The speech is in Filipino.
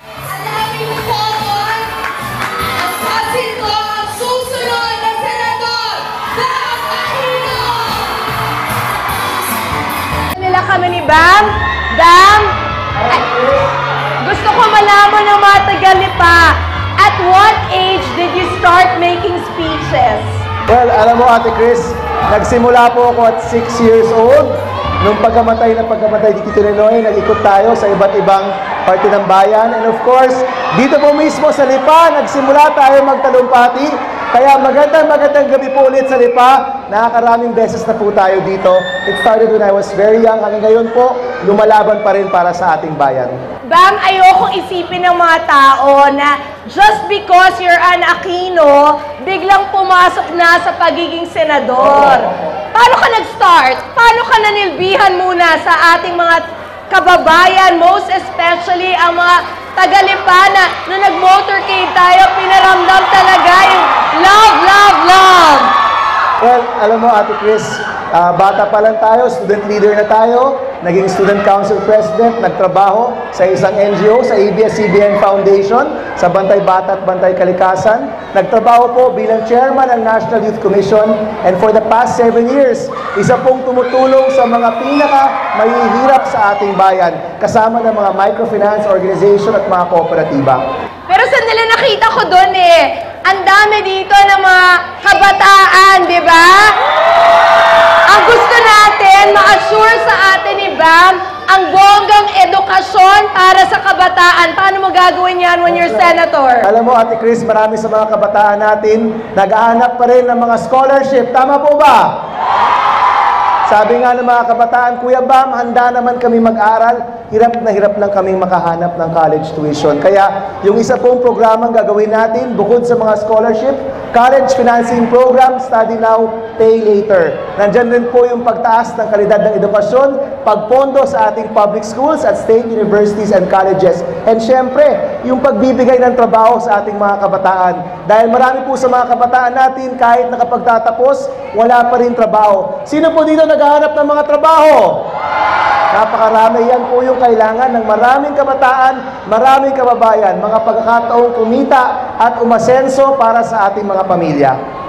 kami ni Bam. Bam, ay, gusto ko malaman ng mga tagalipa, at what age did you start making speeches? Well, alam mo Ate Chris, nagsimula po ako at 6 years old. Nung pagkamatay ng pagkamatay ni Tito Ninoy, nag-ikot tayo sa iba't ibang parte ng bayan. And of course, dito po mismo sa Lipa, nagsimula tayo magtalumpati. Kaya magandang magandang gabi po ulit sa Lipa. Nakakaraming beses na po tayo dito. It started when I was very young. Hanggang ngayon po, lumalaban pa rin para sa ating bayan. Bam, ayokong isipin ng mga tao na just because you're an Aquino, biglang pumasok na sa pagiging senador. Paano ka nag-start? Paano ka nanilbihan muna sa ating mga kababayan, most especially ang mga tagalipa na nung nag-motorcade tayo, pinaramdam talaga yung love, love, love. Well, alam mo Ate Chris, ah, bata pa lang tayo, student leader na tayo, naging student council president, nagtrabaho sa isang NGO, sa ABS-CBN Foundation, sa Bantay Bata at Bantay Kalikasan. Nagtrabaho po bilang chairman ng National Youth Commission and for the past seven years, isa pong tumutulong sa mga pinaka mahihirap sa ating bayan, kasama ng mga microfinance organization at mga kooperatiba. Pero sandali nakita ko doon eh, ang dami dito ng mga kabataan, di ba? Ang gusto natin, ma-assure sa atin ni Bam, ang bonggang edukasyon para sa kabataan. Paano mo gagawin yan when you're senator? Alam mo, Ate Chris, marami sa mga kabataan natin, naghahanap pa rin ng mga scholarship. Tama po ba? Sabi nga ng mga kabataan, Kuya Bam, handa naman kami mag-aral. Hirap na hirap lang kaming makahanap ng college tuition. Kaya yung isa pong programang gagawin natin, bukod sa mga scholarship, college financing program, study now, pay later. Nandyan rin po yung pagtaas ng kalidad ng edukasyon, pagpondo sa ating public schools at state universities and colleges. And syempre, yung pagbibigay ng trabaho sa ating mga kabataan. Dahil marami po sa mga kabataan natin, kahit nakapagtatapos, wala pa rin trabaho. Sino po dito naghahanap ng mga trabaho? Napakarami yan po yung kailangan ng maraming kabataan, maraming kababayan, mga pagkakataong kumita at umasenso para sa ating mga pamilya.